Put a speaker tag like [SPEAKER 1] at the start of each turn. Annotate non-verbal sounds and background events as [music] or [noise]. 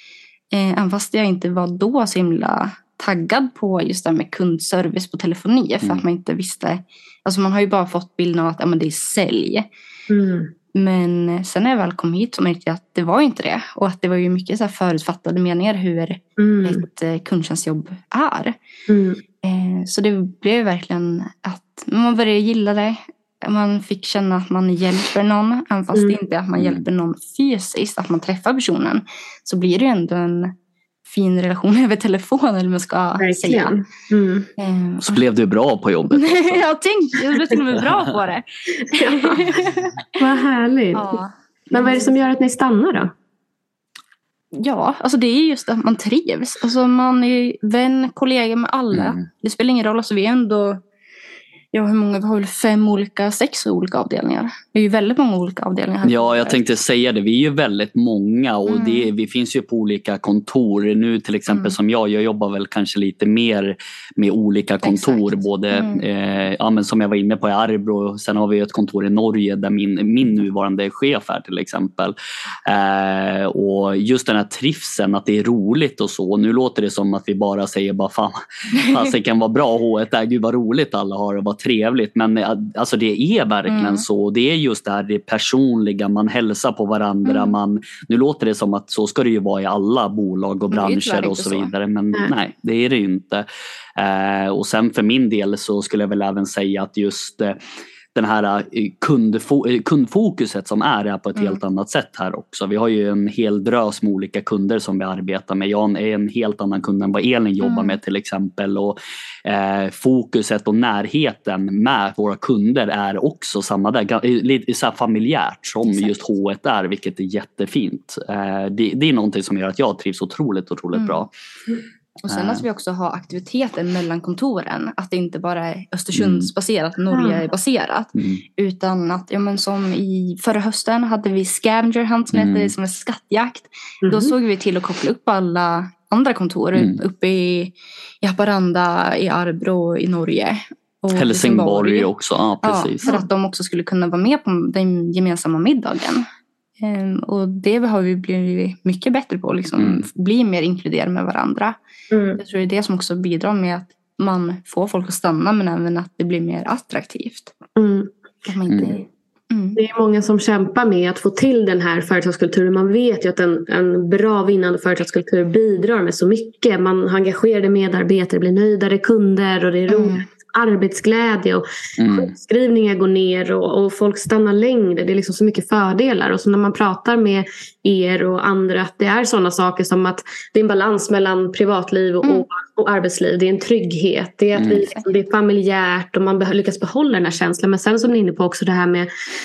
[SPEAKER 1] eh, även fast jag inte var då så himla taggad på just det här med kundservice på telefoni för
[SPEAKER 2] Mm.
[SPEAKER 1] att man inte visste. Alltså man har ju bara fått bilden av att ja, men det är sälj.
[SPEAKER 3] Mm.
[SPEAKER 1] Men sen när jag väl kom hit så märkte jag att det var inte det. Och att det var ju mycket så här förutfattade meningar hur
[SPEAKER 3] Mm.
[SPEAKER 1] ett eh, kundtjänstjobb är.
[SPEAKER 3] Mm.
[SPEAKER 1] Eh, Så det blev verkligen att man började gilla det. Man fick känna att man hjälper någon. Även fast
[SPEAKER 3] Mm.
[SPEAKER 1] det inte är att man
[SPEAKER 2] Mm.
[SPEAKER 1] hjälper någon fysiskt, att man träffar personen. Så blir det ju ändå en fin relation [laughs] över telefon eller man ska
[SPEAKER 3] Verkligen.
[SPEAKER 1] säga.
[SPEAKER 3] Mm.
[SPEAKER 1] Eh,
[SPEAKER 2] Så blev du bra på jobbet. [laughs]
[SPEAKER 1] jag tänkte, jag blev till och med bra på det.
[SPEAKER 3] Vad härligt.
[SPEAKER 1] ja.
[SPEAKER 3] Men vad är det som gör att ni stannar då?
[SPEAKER 1] Ja, alltså det är just att man trivs. Alltså man är vän, kollega med alla.
[SPEAKER 2] Mm.
[SPEAKER 1] Det spelar ingen roll. Alltså vi är ändå, ja hur många, vi har väl fem olika, sex olika avdelningar. Det är ju väldigt många olika avdelningar. här.
[SPEAKER 2] Ja, jag tänkte säga det. Vi är ju väldigt många och
[SPEAKER 1] Mm.
[SPEAKER 2] det, vi finns ju på olika kontor. Nu till exempel
[SPEAKER 1] Mm.
[SPEAKER 2] som jag, jag jobbar väl kanske lite mer med olika kontor.
[SPEAKER 1] Exakt.
[SPEAKER 2] Både,
[SPEAKER 1] Mm.
[SPEAKER 2] eh, ja, men som jag var inne på i Arbro, sen har vi ett kontor i Norge där min, min nuvarande chef är till exempel. Eh, och just den här trivseln, att det är roligt och så. Nu låter det som att vi bara säger bara fan, [laughs] fasiken vad bra H1 är, gud vad roligt alla har och vad trevligt. Men eh, alltså det är verkligen
[SPEAKER 1] Mm.
[SPEAKER 2] så. Det är just det här det personliga, man hälsar på varandra.
[SPEAKER 1] Mm.
[SPEAKER 2] Man, nu låter det som att så ska det ju vara i alla bolag och branscher och så
[SPEAKER 1] så.
[SPEAKER 2] vidare. Men
[SPEAKER 3] Nej.
[SPEAKER 2] nej, det är det ju inte. Eh, och sen för min del så skulle jag väl även säga att just eh, den här eh, kundfo- eh, kundfokuset som är, är på ett
[SPEAKER 1] Mm.
[SPEAKER 2] helt annat sätt här också. Vi har ju en hel drös med olika kunder som vi arbetar med. Jag är en helt annan kund än vad Elin jobbar
[SPEAKER 1] Mm.
[SPEAKER 2] med till exempel. Och, eh, fokuset och närheten med våra kunder är också samma där. Eh, Lite så familjärt som
[SPEAKER 1] Exakt.
[SPEAKER 2] just H1 är, vilket är jättefint. Eh, det, det är någonting som gör att jag trivs otroligt, otroligt
[SPEAKER 1] Mm.
[SPEAKER 2] bra.
[SPEAKER 1] Och sen att vi också har aktiviteter mellan kontoren. Att det inte bara är Östersundsbaserat,
[SPEAKER 2] Mm.
[SPEAKER 1] Norge
[SPEAKER 3] Ah.
[SPEAKER 1] är baserat.
[SPEAKER 2] Mm.
[SPEAKER 1] Utan att, ja men som i förra hösten hade vi scavenger hunt som
[SPEAKER 2] Mm.
[SPEAKER 1] heter, som är skattjakt. Då
[SPEAKER 3] Mhm.
[SPEAKER 1] såg vi till att koppla upp alla andra kontor.
[SPEAKER 2] Mm.
[SPEAKER 1] Uppe i, i Haparanda, i Arbro, i Norge. Och
[SPEAKER 2] Helsingborg också, ja
[SPEAKER 1] Ja,
[SPEAKER 2] precis.
[SPEAKER 1] för att de också skulle kunna vara med på den gemensamma middagen. Ehm, och det har vi blivit mycket bättre på. Liksom,
[SPEAKER 2] Mm.
[SPEAKER 1] Bli mer inkluderade med varandra.
[SPEAKER 3] Mm.
[SPEAKER 1] Jag tror det är det som också bidrar med att man får folk att stanna men även att det blir mer attraktivt.
[SPEAKER 3] Mm.
[SPEAKER 1] Inte...
[SPEAKER 2] Mm.
[SPEAKER 1] Mm.
[SPEAKER 3] Det är många som kämpar med att få till den här företagskulturen. Man vet ju att en, en bra vinnande företagskultur bidrar med så mycket. Man har engagerade medarbetare, blir nöjdare kunder och det är roligt.
[SPEAKER 1] Mm.
[SPEAKER 3] Arbetsglädje och
[SPEAKER 2] Mm.
[SPEAKER 3] sjukskrivningar går ner och, och folk stannar längre. Det är liksom så mycket fördelar. Och så när man pratar med er och andra att det är sådana saker som att det är en balans mellan privatliv och,
[SPEAKER 1] Mm.
[SPEAKER 3] och, arbetsliv. Det är en trygghet. Det är att
[SPEAKER 2] Mm.
[SPEAKER 3] vi, liksom, det är familjärt och man lyckas behålla den här känslan. Men sen som ni är inne på också det här med,